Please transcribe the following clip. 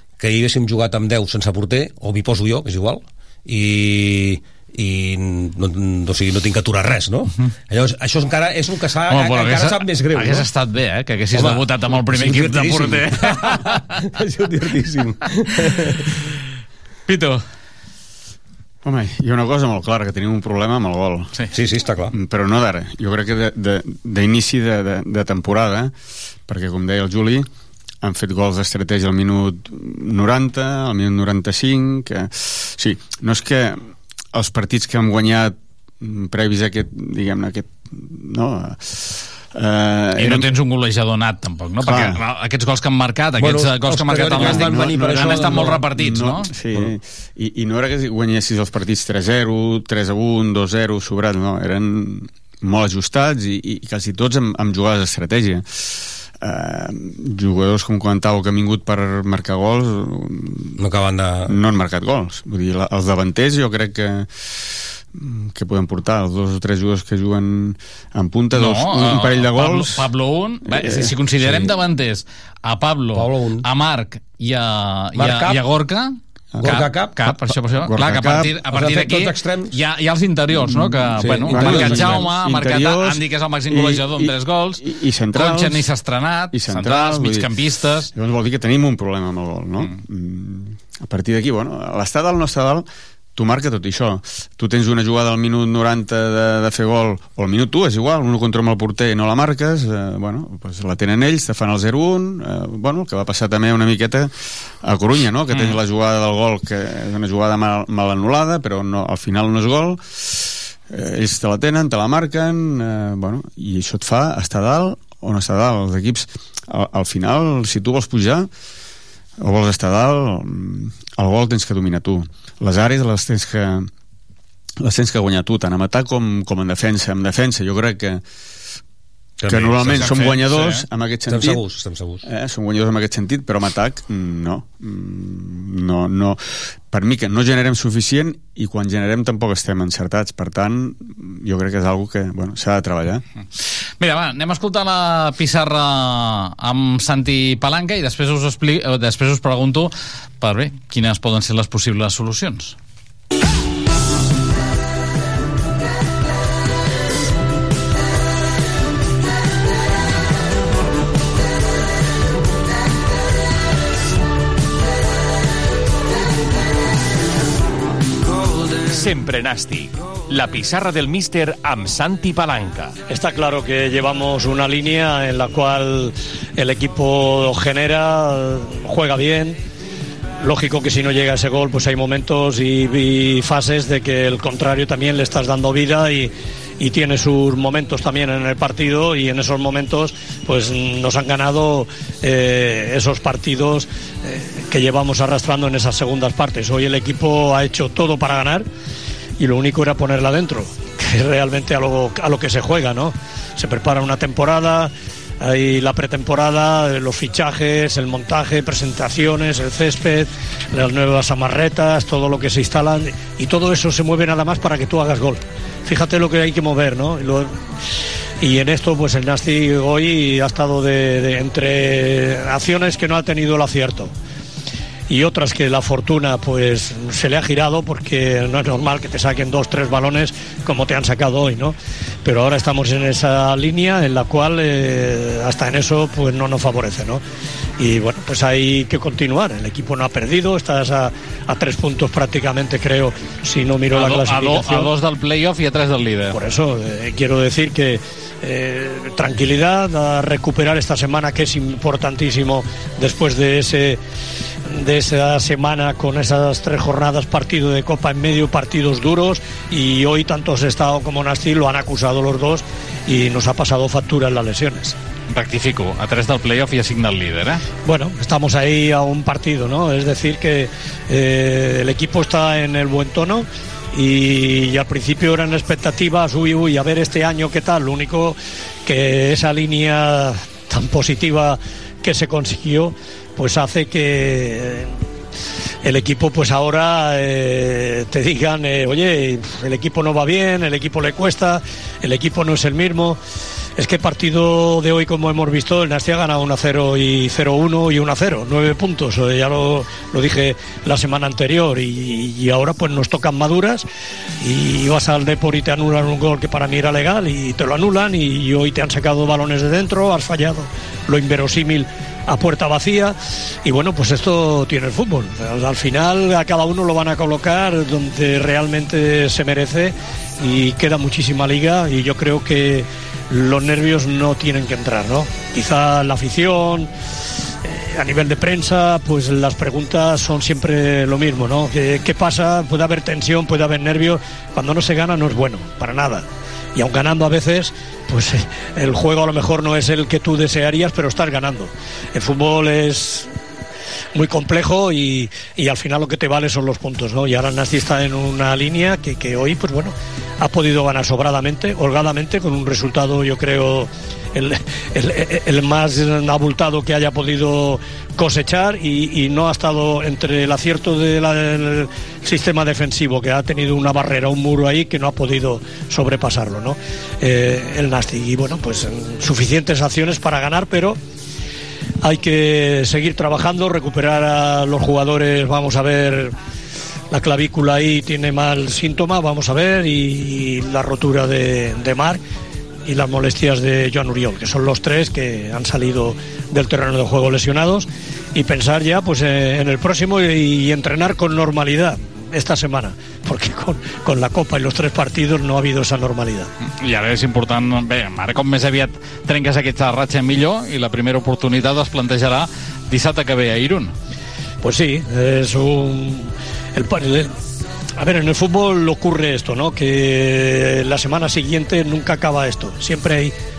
que hi haguéssim jugat amb 10 sense porter o m'hi poso jo, que és igual i i no, no, o sigui, no tinc que aturar res, no? Uh -huh. Llavors, això encara és un que s'ha encara hagués, sap més greu, hagués no? estat bé, eh? Que haguessis Home, debutat amb el primer equip de porter. és divertíssim. Pito. Home, hi ha una cosa molt clara, que tenim un problema amb el gol. Sí, sí, sí està clar. Però no d'ara. Jo crec que d'inici de, de, de, de temporada, perquè com deia el Juli, han fet gols d'estratègia al minut 90, al minut 95... Que... Sí, no és que els partits que hem guanyat previs a aquest, diguem-ne, aquest... No, Uh, I no tens un golejador nat, tampoc, no? Clar. Perquè aquests gols que han marcat, aquests bueno, gols que han marcat el Nàstic, no, no, han estat no, molt repartits, no? no? Sí, bueno. I, i no era que guanyessis els partits 3-0, 3-1, 2-0, sobrat, no, eren molt ajustats i, i quasi tots amb, amb jugades d'estratègia. Uh, jugadors com comentàveu que han vingut per marcar gols no acaben de... no han marcat gols. Vull dir, els davanters jo crec que que poden portar. Els dos o tres jugadors que juguen en punta, no, dos, un, un parell de gols Pablo, Pablo un, eh, si, si considerem sí. davanters a Pablo, Pablo un. a Marc i a, i a, i a Gorka Gorka Cap, cap, per això, per això. Clar, que a partir, a partir d'aquí hi, ha, hi ha els interiors, no? Que, sí, bueno, ha marcat Jaume, ha marcat Andy, que és el màxim golejador amb tres gols, i, i centrals, Concha ni s'ha estrenat, i centrals, centrals migcampistes... Llavors vol dir que tenim un problema amb el gol, no? Mm. mm. A partir d'aquí, bueno, l'estat dalt no està dalt, tu marca tot això. Tu tens una jugada al minut 90 de, de fer gol, o al minut 1, és igual, un contra amb el porter no la marques, eh, bueno, pues la tenen ells, te fan el 0-1, eh, bueno, el que va passar també una miqueta a Corunya, no?, que mm. tens la jugada del gol, que és una jugada mal, mal anul·lada, però no, al final no és gol, eh, ells te la tenen, te la marquen, eh, bueno, i això et fa estar dalt o no estar dalt. Els equips, al, al final, si tu vols pujar, o vols estar dalt, el gol tens que dominar tu les àrees les tens que les tens que guanyar tu, tant en atac com, com en defensa. En defensa jo crec que que, que normalment som guanyadors sí, eh? en aquest sentit. Estem segurs, estem segurs. Eh, som guanyadors en aquest sentit, però en atac no. Mm, no, no. Per mi que no generem suficient i quan generem tampoc estem encertats. Per tant, jo crec que és algo que bueno, s'ha de treballar. Mira, va, anem a escoltar la pissarra amb Santi Palanca i després us, explico, eh, després us pregunto per bé, quines poden ser les possibles solucions. Sempre Nasty. La pizarra del Mister amb Santi Palanca. Está claro que llevamos una línea en la cual el equipo genera, juega bien, lógico que si no llega ese gol, pues hay momentos y, fases de que el contrario también le estás dando vida y, y, tiene sus momentos también en el partido y en esos momentos pues nos han ganado eh, esos partidos eh, que llevamos arrastrando en esas segundas partes. Hoy el equipo ha hecho todo para ganar y lo único era ponerla dentro, que es realmente a lo, a lo que se juega, ¿no? Se prepara una temporada, hay la pretemporada, los fichajes, el montaje, presentaciones, el césped, las nuevas amarretas, todo lo que se instalan y todo eso se mueve nada más para que tú hagas gol. Fíjate lo que hay que mover, ¿no? Y, en esto, pues el Nasti hoy ha estado de, entre acciones que no ha tenido el acierto y otras que la fortuna pues se le ha girado porque no es normal que te saquen dos, tres balones como te han sacado hoy, ¿no? Pero ahora estamos en esa línea en la cual eh, hasta en eso pues no nos favorece, ¿no? Y bueno, pues hay que continuar. El equipo no ha perdido, estás a, a tres puntos prácticamente, creo, si no miro a la do, clasificación. A, do, a, dos del playoff y a tres del líder. Por eso eh, quiero decir que eh, tranquilidad, a recuperar esta semana que es importantísimo después de ese de esa semana con esas tres jornadas, partido de Copa en medio, partidos duros y hoy tanto Estado como Nasti lo han acusado los dos y nos ha pasado factura en las lesiones. Rectifico, a tres del playoff y a cinc del líder, ¿eh? Bueno, estamos ahí a un partido, ¿no? Es decir que eh, el equipo está en el buen tono y, al principio eran expectativas, uy, uy, a ver este año qué tal. Lo único que esa línea tan positiva que se consiguió pues hace que el equipo pues ahora eh, te digan, eh, oye, el equipo no va bien, el equipo le cuesta, el equipo no es el mismo. Es que partido de hoy, como hemos visto, el Nastia ha ganado 1-0 y 0-1 y 1-0, nueve puntos. Eh, ya lo, lo, dije la semana anterior y, y, ahora pues nos tocan maduras y vas al Depor y te anulan un gol que para mí era legal y te lo anulan y hoy te han sacado balones de dentro, has fallado lo inverosímil a puerta vacía y bueno pues esto tiene el fútbol al final a cada uno lo van a colocar donde realmente se merece y queda muchísima liga y yo creo que los nervios no tienen que entrar no quizá la afición a nivel de prensa, pues las preguntas son siempre lo mismo, ¿no? ¿Qué, qué pasa? Puede haber tensión, puede haber nervios. Cuando no se gana no es bueno, para nada. Y aun ganando a veces, pues eh, el juego a lo mejor no es el que tú desearías, pero estás ganando. El fútbol es muy complejo y, y al final lo que te vale son los puntos, ¿no? Y ahora Nasti está en una línea que, que hoy, pues bueno, ha podido ganar sobradamente, holgadamente, con un resultado, yo creo, el, más abultado que haya podido cosechar y, no ha estado entre el acierto del sistema defensivo, que ha tenido una barrera, un muro ahí que no ha podido sobrepasarlo, ¿no? Eh, el Nasti. Y bueno, pues en suficientes acciones para ganar, pero hay que seguir trabajando, recuperar a los jugadores, vamos a ver la clavícula ahí tiene mal síntoma, vamos a ver, y, y la rotura de, de Marc y las molestias de Joan Uriol, que son los tres que han salido del terreno de juego lesionados, y pensar ya pues eh, en el próximo y, entrenar con normalidad esta semana, porque con, con la Copa y los tres partidos no ha habido esa normalidad. I ara és important, bé, ara com més aviat trenques aquesta ratxa millor i la primera oportunitat es plantejarà dissabte que ve a Irún. Pues sí, es un... El, el- a ver, en el fútbol ocurre esto, ¿no? Que la semana siguiente nunca acaba esto. Siempre hay,